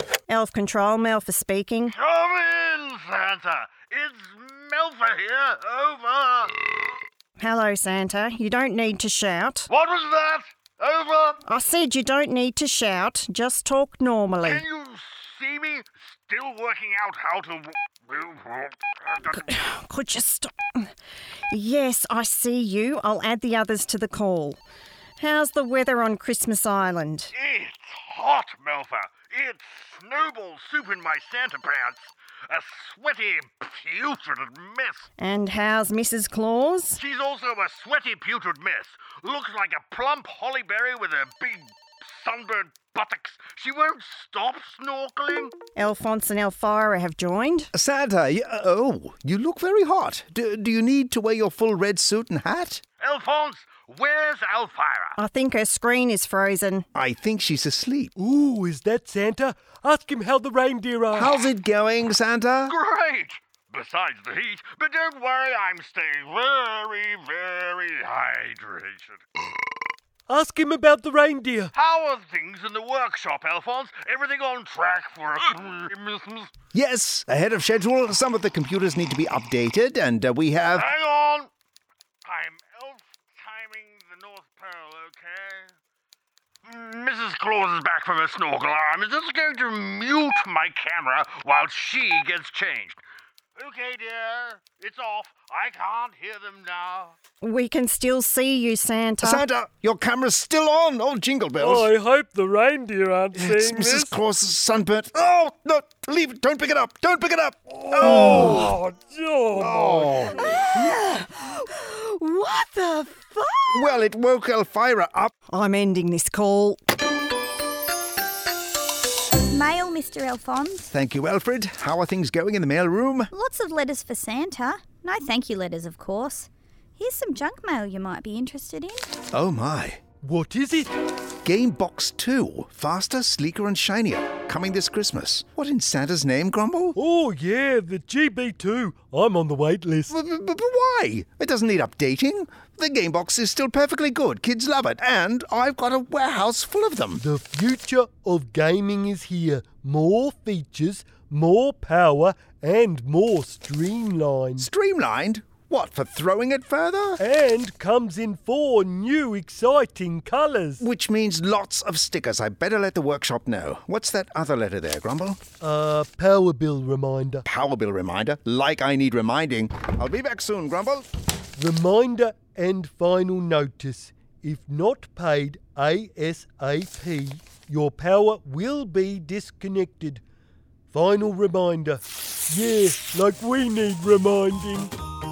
Elf Control, Melfa speaking. Come in, Santa. It's Melfa here. Over. Hello, Santa. You don't need to shout. What was that? Over. I said you don't need to shout, just talk normally. Can you see me? Still working out how to. Could you stop? Yes, I see you. I'll add the others to the call. How's the weather on Christmas Island? It's hot, Melfa. It's snowball soup in my Santa pants. A sweaty, putrid mess. And how's Mrs. Claus? She's also a sweaty, putrid mess. Looks like a plump hollyberry with her big sunburned buttocks. She won't stop snorkeling. Alphonse and Elvira have joined. Santa, y- oh, you look very hot. Do, do you need to wear your full red suit and hat? Alphonse, where's Alfira? I think her screen is frozen. I think she's asleep. Ooh, is that Santa? Ask him how the reindeer are. How's it going, Santa? Great! Besides the heat, but don't worry, I'm staying very, very hydrated. Ask him about the reindeer. How are things in the workshop, Alphonse? Everything on track for a Christmas? Yes, ahead of schedule. Some of the computers need to be updated, and uh, we have. Hang on! I'm elf timing the North Pole, okay? Mrs. Claus is back from her snorkel. I'm just going to mute my camera while she gets changed. Okay, dear. It's off. I can't hear them now. We can still see you, Santa. Santa, your camera's still on. Oh, jingle bells. I hope the reindeer aren't It's seeing Mrs. this. Claus's sunburnt. Oh, no, leave it. Don't pick it up. Don't pick it up. Oh, oh, What the fuck? Well, it woke Elvira up. I'm ending this call. Mail, Mr. Alphonse. Thank you, Alfred. How are things going in the mailroom? Lots of letters for Santa. No thank you letters, of course. Here's some junk mail you might be interested in. Oh, my. What is it? Game Box 2. Faster, sleeker, and shinier. Coming this Christmas. What in Santa's name, Grumble? Oh, yeah, the GB2. I'm on the wait list. But, but- but why? It doesn't need updating. The game box is still perfectly good. Kids love it. And I've got a warehouse full of them. The future of gaming is here. More features, more power, and more streamlined. Streamlined? What, for throwing it further? And comes in four new exciting colours. Which means lots of stickers. I better let the workshop know. What's that other letter there, Grumble? Uh, power bill reminder. Power bill reminder, like I need reminding. I'll be back soon, Grumble. Reminder and final notice. If not paid ASAP, your power will be disconnected. Final reminder. Yeah, like we need reminding.